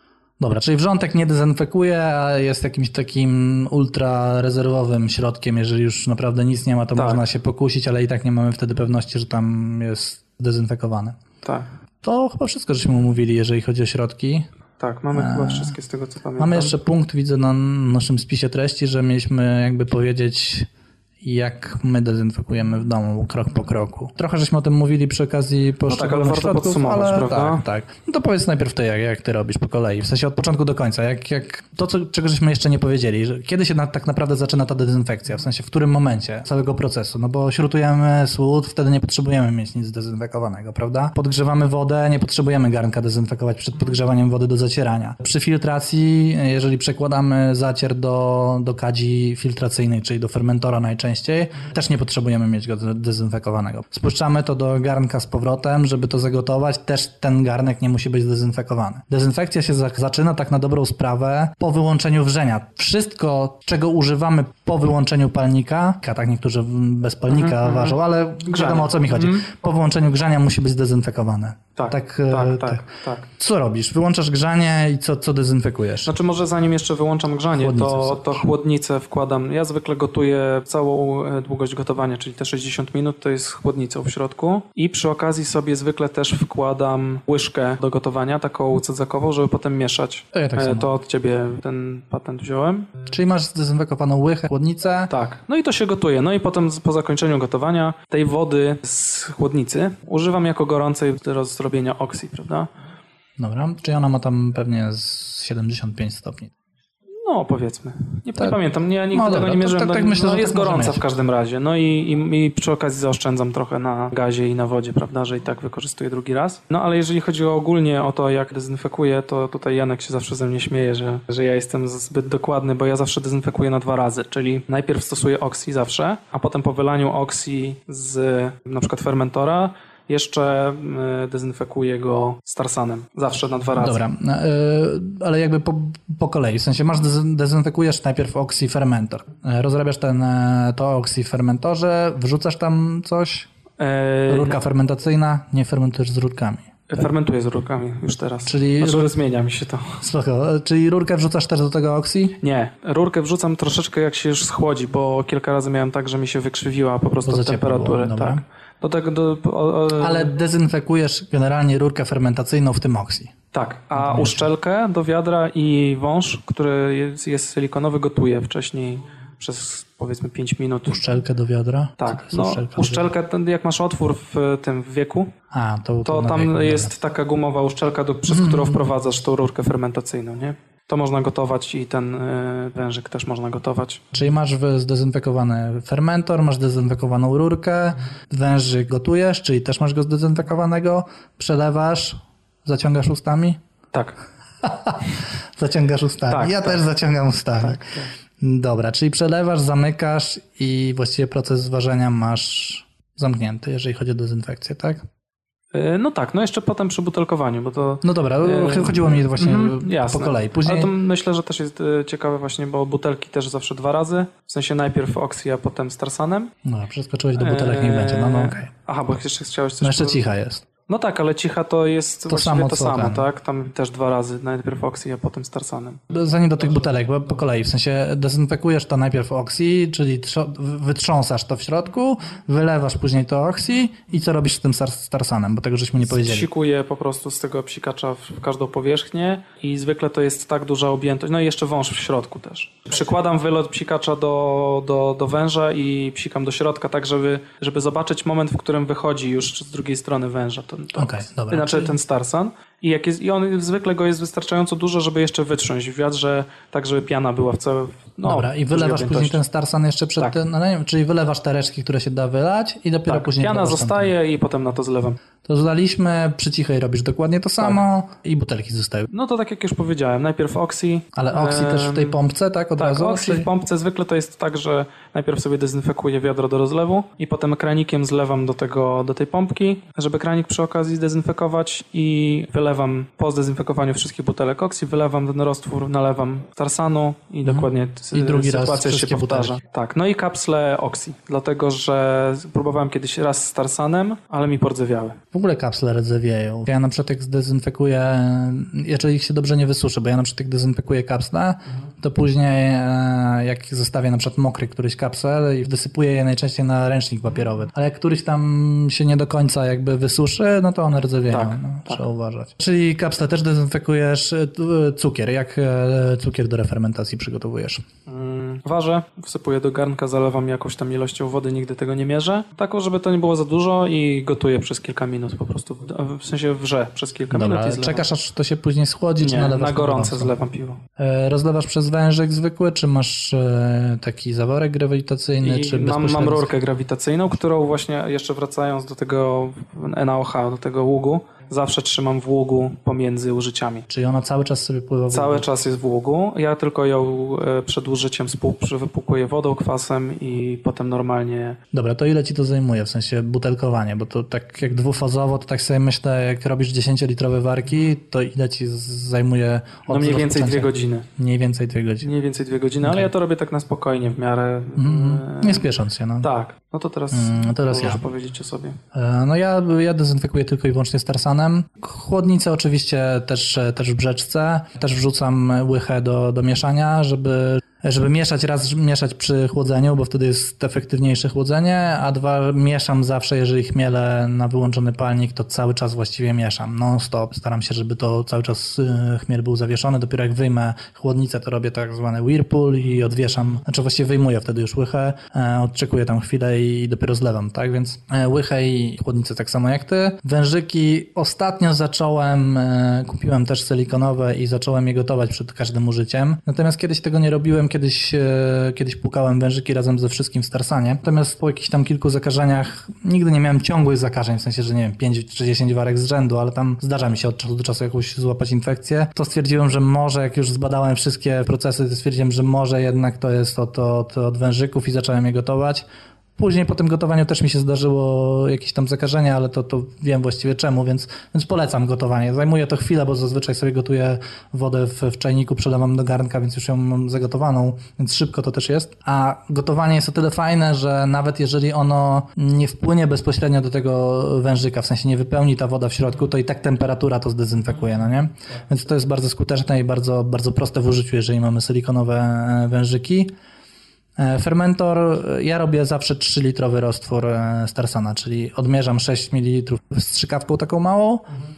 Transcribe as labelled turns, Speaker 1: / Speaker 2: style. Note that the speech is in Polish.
Speaker 1: Dobra, czyli wrzątek nie dezynfekuje, a jest jakimś takim ultra rezerwowym środkiem, jeżeli już naprawdę nic nie ma, to
Speaker 2: Tak.
Speaker 1: można się pokusić, ale i tak nie mamy wtedy pewności, że tam jest dezynfekowane.
Speaker 2: Tak,
Speaker 1: To chyba wszystko, żeśmy omówili, jeżeli chodzi o środki.
Speaker 2: tak, mamy chyba wszystkie z tego, co pamiętam.
Speaker 1: Mamy jeszcze punkt, widzę na naszym spisie treści, że mieliśmy jakby powiedzieć, jak my dezynfekujemy w domu, krok po kroku. Trochę żeśmy o tym mówili przy okazji poszczególnych
Speaker 2: No tak, warto
Speaker 1: środków,
Speaker 2: podsumować,
Speaker 1: ale
Speaker 2: prawda?
Speaker 1: tak, tak. No to powiedz najpierw ty, jak, jak ty robisz po kolei, w sensie od początku do końca, jak, jak to, co, czego żeśmy jeszcze nie powiedzieli, że kiedy się na, tak naprawdę zaczyna ta dezynfekcja, w sensie w którym momencie całego procesu, no bo śrutujemy słód, wtedy nie potrzebujemy mieć nic zdezynfekowanego, prawda? Podgrzewamy wodę, nie potrzebujemy garnka dezynfekować przed podgrzewaniem wody do zacierania. Przy filtracji, jeżeli przekładamy zacier do, do kadzi filtracyjnej, czyli do fermentora najczęściej, też nie potrzebujemy mieć go dezynfekowanego. Spuszczamy to do garnka z powrotem, żeby to zagotować, też ten garnek nie musi być zdezynfekowany. Dezynfekcja się za- zaczyna tak na dobrą sprawę po wyłączeniu wrzenia. Wszystko, czego używamy po wyłączeniu palnika, tak niektórzy bez palnika ważą, ale wiadomo o co mi chodzi. Po wyłączeniu grzania musi być zdezynfekowane.
Speaker 2: Tak,
Speaker 1: tak,
Speaker 2: tak,
Speaker 1: e,
Speaker 2: tak, tak.
Speaker 1: Co robisz? Wyłączasz grzanie i co, co dezynfekujesz?
Speaker 2: Znaczy może zanim jeszcze wyłączam grzanie,
Speaker 1: Chłodnicę
Speaker 2: to, to chłodnicę wkładam. Ja zwykle gotuję całą e, długość gotowania, czyli te 60 minut to jest chłodnicą w środku. I przy okazji sobie zwykle też wkładam łyżkę do gotowania, taką cydzakową, żeby potem mieszać.
Speaker 1: To ja tak
Speaker 2: E. To od ciebie ten patent wziąłem.
Speaker 1: Czyli masz zdezynfekowaną łychę, chłodnicę,
Speaker 2: Tak. No i to się gotuje. No i potem po zakończeniu gotowania tej wody z chłodnicy używam jako gorącej do zrobienia oksji, prawda?
Speaker 1: Dobra, czyli ona ma tam pewnie z 75 stopni.
Speaker 2: No, powiedzmy. Nie,
Speaker 1: Tak.
Speaker 2: nie pamiętam, nie, ja nigdy
Speaker 1: No
Speaker 2: tego nie mierzyłem.
Speaker 1: tak- tak
Speaker 2: no,
Speaker 1: myślę,
Speaker 2: no, jest
Speaker 1: tak
Speaker 2: gorąca w każdym razie. No i, i, i przy okazji zaoszczędzam trochę na gazie i na wodzie, prawda, że i tak wykorzystuję drugi raz. No ale jeżeli chodzi o ogólnie o to, jak dezynfekuję, to tutaj Janek się zawsze ze mnie śmieje, że, że ja jestem zbyt dokładny, bo ja zawsze dezynfekuję na dwa razy, czyli najpierw stosuję oksy zawsze, a potem po wylaniu oksy z na przykład fermentora jeszcze y, dezynfekuję go starsanem. Zawsze na dwa razy.
Speaker 1: Dobra, e, ale jakby po, po kolei. W sensie masz dez- dezynfekujesz najpierw oxy fermentor. E, Rozrabiasz ten, e, to oxy w fermentorze, wrzucasz tam coś, rurka fermentacyjna, nie fermentujesz z rurkami.
Speaker 2: Fermentuję z rurkami już teraz.
Speaker 1: Czyli-
Speaker 2: Znaczy, zmienia mi się to.
Speaker 1: Spoko. Czyli rurkę wrzucasz też do tego oxy?
Speaker 2: Nie, rurkę wrzucam troszeczkę jak się już schłodzi, bo kilka razy miałem tak, że mi się wykrzywiła po prostu
Speaker 1: dobra.
Speaker 2: tak. Do tego do, o, o,
Speaker 1: Ale dezynfekujesz generalnie rurkę fermentacyjną w tym oxy.
Speaker 2: Tak, a uszczelkę do wiadra i wąż, który jest, jest silikonowy, gotuję wcześniej przez powiedzmy 5 minut.
Speaker 1: Uszczelkę do wiadra? To
Speaker 2: Tak, no,
Speaker 1: uszczelka
Speaker 2: uszczelkę, ten, jak masz otwór w tym w wieku,
Speaker 1: A, to,
Speaker 2: to
Speaker 1: na
Speaker 2: tam
Speaker 1: wieku,
Speaker 2: jest taka gumowa uszczelka, do, przez którą wprowadzasz tą rurkę fermentacyjną, nie? To można gotować i ten y, wężyk też można gotować.
Speaker 1: Czyli masz zdezynfekowany fermentor, masz zdezynfekowaną rurkę, wężyk gotujesz, czyli też masz go zdezynfekowanego, przelewasz, zaciągasz ustami?
Speaker 2: Tak,
Speaker 1: Zaciągasz ustami.
Speaker 2: Tak,
Speaker 1: ja
Speaker 2: tak.
Speaker 1: też zaciągam ustami. Dobra, czyli przelewasz, zamykasz i właściwie proces zważenia masz zamknięty, jeżeli chodzi o dezynfekcję, tak?
Speaker 2: Y, No tak, no jeszcze potem przy butelkowaniu, bo to...
Speaker 1: No dobra,
Speaker 2: Yy,
Speaker 1: chodziło mi właśnie
Speaker 2: mhm, jasne.
Speaker 1: po kolei. Później
Speaker 2: Ale to myślę, że też jest y, ciekawe właśnie, bo butelki też zawsze dwa razy. W sensie najpierw Oxy, a potem Starsanem.
Speaker 1: no, przeskoczyłeś do butelek, niech będzie. No, no okej.
Speaker 2: Aha, bo jeszcze chciałeś coś...
Speaker 1: No jeszcze cicha jest.
Speaker 2: No tak, ale cicha to jest
Speaker 1: To
Speaker 2: właściwie
Speaker 1: samo,
Speaker 2: to samo,
Speaker 1: ten.
Speaker 2: tak? Tam też dwa razy. Najpierw Oxy, a potem Starsanem.
Speaker 1: Zanim do tych butelek, bo po kolei, w sensie dezynfekujesz to najpierw oksy, czyli wytrząsasz to w środku, wylewasz później to oksy i co robisz z tym star- starsanem, bo tego żeśmy nie powiedzieli.
Speaker 2: Psikuję po prostu z tego psikacza w każdą powierzchnię i zwykle to jest tak duża objętość. No i jeszcze wąż w środku też. Przykładam wylot psikacza do, do, do węża i psikam do środka, tak żeby, żeby zobaczyć moment, w którym wychodzi już z drugiej strony węża. To, to
Speaker 1: Okej, dobra.
Speaker 2: Znaczy
Speaker 1: Czyli-
Speaker 2: ten Starsan. I, jak jest, I on zwykle go jest wystarczająco dużo, żeby jeszcze wytrząść w wiatrze, tak żeby piana była w całym. No,
Speaker 1: Dobra, i wylewasz później ten starsan jeszcze przed
Speaker 2: Tak.
Speaker 1: tym, no nie czyli wylewasz te resztki, które się da wylać i dopiero
Speaker 2: Tak,
Speaker 1: później
Speaker 2: piana zostaje i potem na to zlewam.
Speaker 1: To zlaliśmy, przy cichej robisz dokładnie to samo i butelki zostały.
Speaker 2: No to tak jak już powiedziałem, najpierw Oxy.
Speaker 1: Ale oksy też w tej pompce, tak, od
Speaker 2: Tak,
Speaker 1: razu? Czyli-
Speaker 2: w pompce zwykle to jest tak, że najpierw sobie dezynfekuję wiadro do rozlewu i potem kranikiem zlewam do, tego, do tej pompki, żeby kranik przy okazji zdezynfekować i wylewam po zdezynfekowaniu wszystkich butelek oksy, wylewam ten roztwór, nalewam tarsanu i dokładnie
Speaker 1: Mhm. I drugi raz
Speaker 2: sytuacja się
Speaker 1: wszystkie
Speaker 2: powtarza.
Speaker 1: butelki.
Speaker 2: Tak, no i kapsle oksy, dlatego że próbowałem kiedyś raz z tarsanem, ale mi pordzewiały.
Speaker 1: W ogóle kapsle rdzewieją. Ja na przykład jak zdezynfekuję, jeżeli ich się dobrze nie wysuszy, bo ja na przykład jak dezynfekuję kapsle, to później e, jak zostawię na przykład mokry któryś kapsel i wysypuję je najczęściej na ręcznik papierowy. Ale jak któryś tam się nie do końca jakby wysuszy, no to one rdzewieją.
Speaker 2: Tak,
Speaker 1: no,
Speaker 2: tak.
Speaker 1: Trzeba uważać. Czyli kapsle też dezynfekujesz, e, tu- cukier. Jak e, cukier do refermentacji przygotowujesz?
Speaker 2: Mm, Ważę, wsypuję do garnka, zalewam jakąś tam ilością wody, nigdy tego nie mierzę. Taką, żeby to nie było za dużo i gotuję przez kilka minut po prostu. W sensie wrze przez kilka
Speaker 1: Dobra,
Speaker 2: minut i zlewam.
Speaker 1: czekasz aż to się później schłodzi, czy
Speaker 2: Nie,
Speaker 1: nalewasz
Speaker 2: na gorące zlewam piwo.
Speaker 1: E, Rozlewasz przez wężyk zwykły, czy masz e, taki zaworek grawitacyjny, czy
Speaker 2: I mam, mam
Speaker 1: bezpośrednio?
Speaker 2: rurkę grawitacyjną, którą właśnie jeszcze wracając do tego NaOH, do tego ługu, zawsze trzymam w ługu pomiędzy użyciami.
Speaker 1: Czyli ona cały czas sobie pływa w
Speaker 2: Cały
Speaker 1: wodzie?
Speaker 2: czas jest w ługu. Ja tylko ją e, przed użyciem wypłukuję wodą, kwasem i potem normalnie
Speaker 1: Dobra, to ile ci to zajmuje, w sensie butelkowanie? Bo to tak jak dwufazowo, to tak sobie myślę, jak robisz 10-litrowe warki, to ile ci zajmuje
Speaker 2: no mniej więcej dwie godziny.
Speaker 1: Mniej więcej dwie godziny.
Speaker 2: Mniej więcej dwie godziny, ale ja to robię tak na spokojnie, w miarę. e,
Speaker 1: Nie spiesząc się, no.
Speaker 2: Tak, no to teraz,
Speaker 1: Mm, teraz ja.
Speaker 2: powiedzieć o sobie.
Speaker 1: E, No ja, ja dezynfekuję tylko i wyłącznie starsanem. Chłodnicę oczywiście też, też w brzeczce. Też wrzucam łychę do, do mieszania, żeby żeby mieszać raz mieszać przy chłodzeniu, bo wtedy jest efektywniejsze chłodzenie, a dwa mieszam zawsze, jeżeli chmielę na wyłączony palnik, to cały czas właściwie mieszam, non stop. Staram się, żeby to cały czas y, chmiel był zawieszony. Dopiero jak wyjmę chłodnicę, to robię tak zwany whirlpool i odwieszam, znaczy właściwie wyjmuję wtedy już łychę, e, odczekuję tam chwilę i dopiero zlewam, tak? Więc e, łychę i chłodnicę tak samo jak ty. Wężyki ostatnio zacząłem, e, kupiłem też silikonowe i zacząłem je gotować przed każdym użyciem. Natomiast kiedyś tego nie robiłem, kiedyś, e, kiedyś płukałem wężyki razem ze wszystkim w Starsanie. Natomiast po jakichś tam kilku zakażeniach nigdy nie miałem ciągłych zakażeń, w sensie, że nie wiem, 5 czy 10 warek z rzędu, ale tam zdarza mi się od czasu do czasu jakąś złapać infekcję. To stwierdziłem, że może, jak już zbadałem wszystkie procesy, to stwierdziłem, że może jednak to jest od, od, od wężyków i zacząłem je gotować. Później po tym gotowaniu też mi się zdarzyło jakieś tam zakażenie, ale to, to wiem właściwie czemu, więc, więc polecam gotowanie. Zajmuje to chwilę, bo zazwyczaj sobie gotuję wodę w, w czajniku, przelewam do garnka, więc już ją mam zagotowaną, więc szybko to też jest. A gotowanie jest o tyle fajne, że nawet jeżeli ono nie wpłynie bezpośrednio do tego wężyka, w sensie nie wypełni ta woda w środku, to i tak temperatura to zdezynfekuje, no nie? Więc to jest bardzo skuteczne i bardzo, bardzo proste w użyciu, jeżeli mamy silikonowe e, wężyki. E, Fermentor, e, ja robię zawsze 3-litrowy roztwór e, Starsana, czyli odmierzam 6 ml strzykawką taką małą,